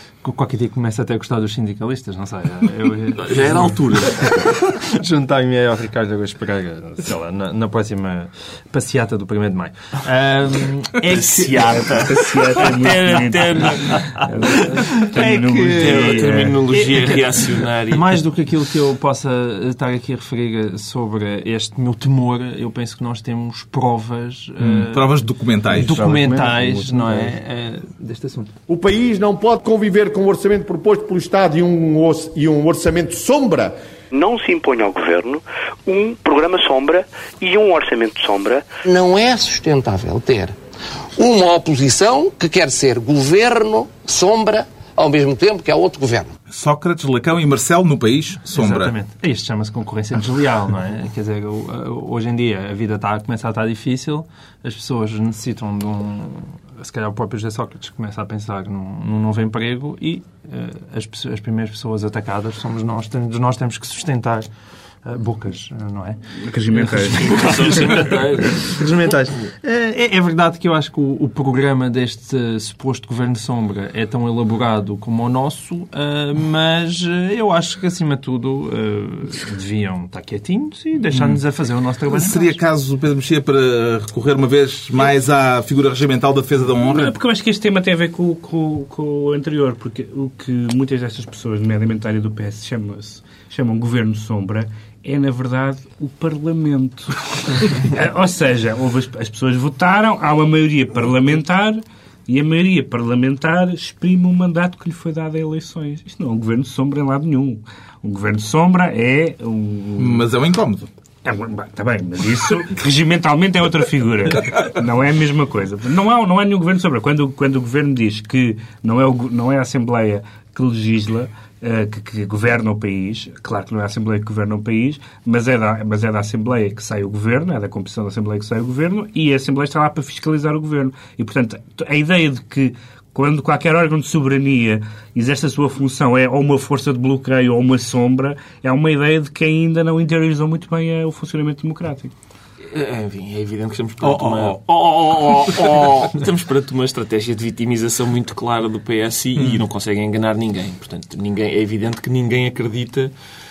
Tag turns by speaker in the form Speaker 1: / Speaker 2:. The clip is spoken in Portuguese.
Speaker 1: Qualquer dia começo até a gostar dos sindicalistas, não sei. Eu,
Speaker 2: Já era a altura.
Speaker 1: Juntar-me ao Ricardo Augusto Pereira, sei lá, na, na próxima passeata do 1 de Maio. Ahm, é que...
Speaker 2: Passeata.
Speaker 3: É bonito.
Speaker 2: ter-
Speaker 3: Terminologia.
Speaker 2: Terminologia
Speaker 1: É que-
Speaker 2: reacionária.
Speaker 1: Mais do que aquilo que eu possa estar aqui a referir sobre este meu temor, eu penso que nós temos provas eh,
Speaker 4: Provas documentais.
Speaker 1: documentais, não é? eh, deste assunto.
Speaker 5: O país não pode conviver com um orçamento proposto pelo Estado e um, e um orçamento sombra.
Speaker 6: não se impõe ao Governo um programa sombra e um orçamento sombra.
Speaker 7: Não é sustentável ter uma oposição que quer ser governo sombra ao mesmo tempo que há outro governo.
Speaker 4: Sócrates, Lacão e Marcelo no país sombra.
Speaker 1: Exatamente. Isto chama-se concorrência desleal, não é? Quer dizer, o- hoje em dia a vida está, começa a estar difícil, as pessoas necessitam de um. Se calhar o próprio José Sócrates começa a pensar num, num novo emprego e eh, as, as primeiras pessoas atacadas somos nós. Nós temos que sustentar bocas, eh, não é?
Speaker 3: Regimentais.
Speaker 1: Regimentais. É, é verdade que eu acho que o, o programa deste suposto Governo de Sombra é tão elaborado como o nosso, mas eu acho que, acima de tudo, deviam estar quietinhos e deixar-nos a fazer o nosso trabalho.
Speaker 4: Seria caso, Pedro Mexia, para recorrer uma vez mais à figura regimental da defesa da
Speaker 3: Não,
Speaker 4: honra?
Speaker 3: porque eu acho que este tema tem a ver com, com- com o anterior, porque o que muitas destas pessoas, nomeadamente a área do PS, chamam, chamam governo sombra, é, na verdade, o Parlamento. Ou seja, as, as pessoas votaram, há uma maioria parlamentar e a maioria parlamentar exprime o mandato que lhe foi dado a eleições. Isto não é um governo sombra em lado nenhum. Um governo sombra é um,
Speaker 4: Mas é um incómodo.
Speaker 3: é, Está bem, mas isso regimentalmente é outra figura. Não é a mesma coisa. Não há, não há nenhum governo sobre. Quando, quando o governo diz que não é, o, não é a Assembleia que legisla, que, que governa o país, claro que não é a Assembleia que governa o país, mas é, da, mas é da Assembleia que sai o governo, é da composição da Assembleia que sai o governo, e a Assembleia está lá para fiscalizar o governo. E, portanto, a ideia de que quando qualquer órgão de soberania exerce a sua função é ou uma força de bloqueio ou uma sombra, é uma ideia de que ainda não interiorizou muito bem eh, o funcionamento democrático.
Speaker 2: É, Enfim, é evidente que estamos perante
Speaker 4: Oh, oh,
Speaker 2: uma...
Speaker 4: oh.
Speaker 2: Oh, oh, oh, oh. Estamos perante uma estratégia de vitimização muito clara do PS e, e não conseguem enganar ninguém. Portanto, ninguém, é evidente que ninguém acredita